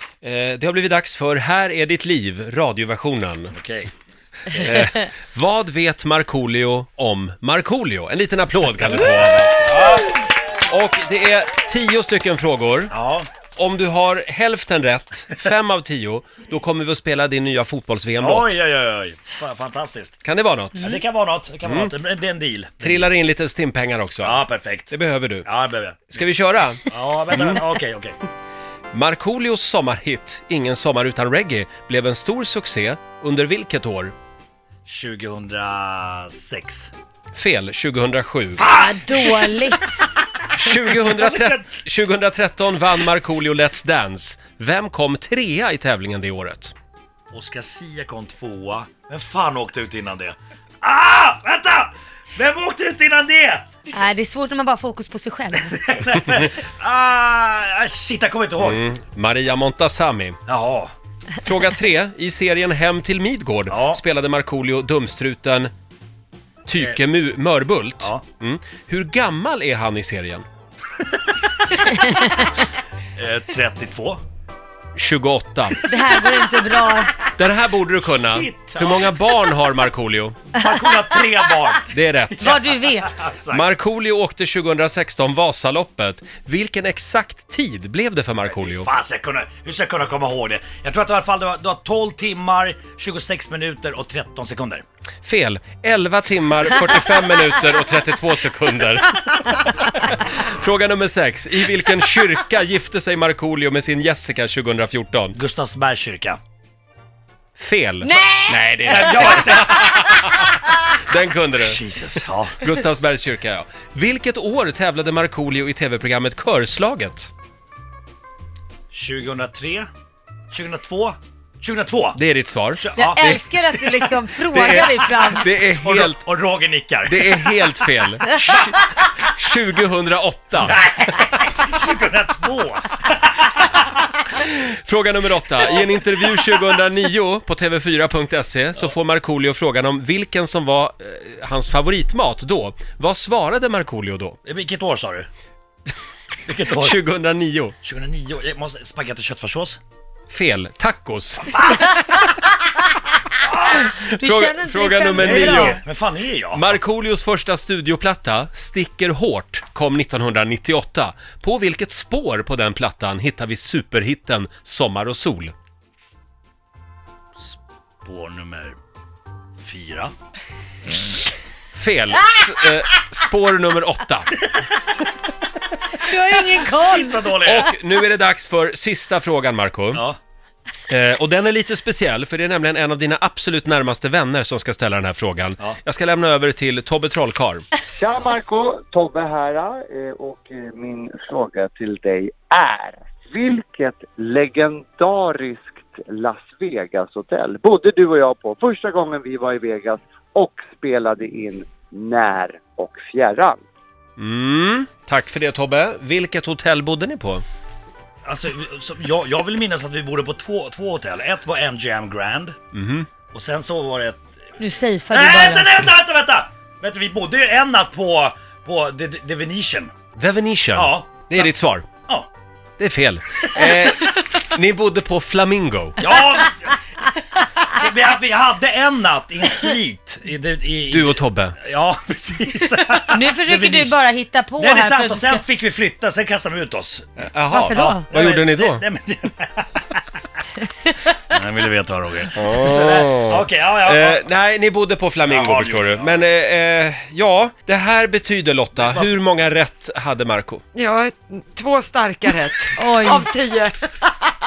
Eh, det har blivit dags för Här är ditt liv, radioversionen. okej. Vad vet Markoolio om Markoolio? En liten applåd kan du få. Ja. Och det är tio stycken frågor. Ja, Om du har hälften rätt, fem av tio, då kommer vi att spela din nya fotbolls-VM-låt. oj, Mm. oj, oj, oj. Fan, fantastiskt. Kan det vara något? Ja, det kan vara något, det kan vara något. Det är en deal. Trillar in lite stimpengar också. Ja, perfekt. Det behöver du. Ja, det behöver jag. Ska vi köra? Ja, vänta, vänta. okej, okej. Markoolios sommarhit Ingen sommar utan reggae blev en stor succé under vilket år? 2006. Fel, 2007. Ah, dåligt. 2013, 2013 vann Markoolio Let's Dance. Vem kom trea i tävlingen det året? Oscar Sia kom tvåa. Vem fan åkte ut innan det? Ah! Vänta! Vem åkte ut innan det? Nej, Äh, det är svårt när man bara har fokus på sig själv. Ah, ah, shit, jag kommer inte ihåg. Maria Montazami. Jaha. Fråga tre. I serien Hem till Midgård Ja. spelade Markoolio dumstruten Tyke Mu- Mörbult. Ja. Mm. Hur gammal är han i serien? Eh, 32. 28. Det här går inte bra. Den här borde du kunna. Shit, ja. Hur många barn har Markoolio? Markoolio har tre barn. Det är rätt. Vad du vet. Exakt. Markoolio åkte 2016 Vasaloppet. Vilken exakt tid blev det för Markoolio? Fan, ska jag kunna, hur ska jag kunna komma ihåg det? Jag tror att det i alla fall det var, det var 12 timmar, 26 minuter och 13 sekunder. Fel. 11 timmar, 45 minuter och 32 sekunder. Fråga nummer 6. I vilken kyrka gifte sig Markoolio med sin Jessica 2014? Gustavsbergs kyrka. Fel. Nej! Nej, det är Den kunde du. Jesus, ja. Gustavsbergs kyrka, ja. Vilket år tävlade Markoolio i tv-programmet Körslaget? 2003? 2002? 2002! Det är ditt svar. Ja, Jag älskar att du liksom frågar dig fram. Det är och, helt... Ro- och Roger nickar. Det är helt fel. Tj- 2008. 2002! Fråga nummer åtta. I en intervju 2009 på TV4.se så får Markoolio frågan om vilken som var eh, hans favoritmat då. Vad svarade Markoolio då? Vilket år sa du? Vilket år? 2009. 2009? Jag måste, spagetti och köttfärssås? Fel. Tacos. Du Fråga- känner inte fråga dig nummer själv så nio. bra. Men fan är jag? Markoolios första studioplatta, Sticker hårt, kom 1998. På vilket spår på den plattan hittar vi superhitten Sommar och sol? Spår nummer fyra. Fel. S- eh, spår nummer åtta. Du har ju ingen koll. Shit vad dålig jag är. Och nu är det dags för sista frågan, Marco. Ja. Eh, och den är lite speciell, för det är nämligen en av dina absolut närmaste vänner som ska ställa den här frågan. Ja. Jag ska lämna över till Tobbe Trollkarl. Tja Marco, Tobbe här eh, och eh, min fråga till dig är vilket legendariskt Las Vegas-hotell bodde du och jag på första gången vi var i Vegas och spelade in När och fjärran? Mm, tack för det Tobbe. Vilket hotell bodde ni på? Alltså, som, jag, jag vill minnas att vi bodde på två, två hotell. Ett var MGM Grand. Mhm. Och sen så var det ett... Nu safear Nej, du vänta, bara. nej, vänta, vänta, vänta! Vänta, vi bodde ju en natt på, på The, The Venetian. The Venetian. Ja. Det är ditt svar. Ja. Det är fel. Eh, ni bodde på Flamingo. Ja! men- vi, vi hade en natt i en svit. I, det- i, i, Du och Tobbe. Ja, precis. Nu försöker Det är du bara hitta på Nej, det här är för att sant. du Och ska... sen fick vi flytta, sen kastade de ut oss. Jaha. Varför då? Vad Nej, men- gjorde ni då? Nej, men... Jag ville veta Roger. Så där- Okej, ja, ja. ja. Eh, nej, ni bodde på Flamingo Jaha, förstår det du. gjorde Men eh, eh, ja, det här betyder Lotta, hur många rätt hade Marco? Ja, två starka rätt Oj, av tio.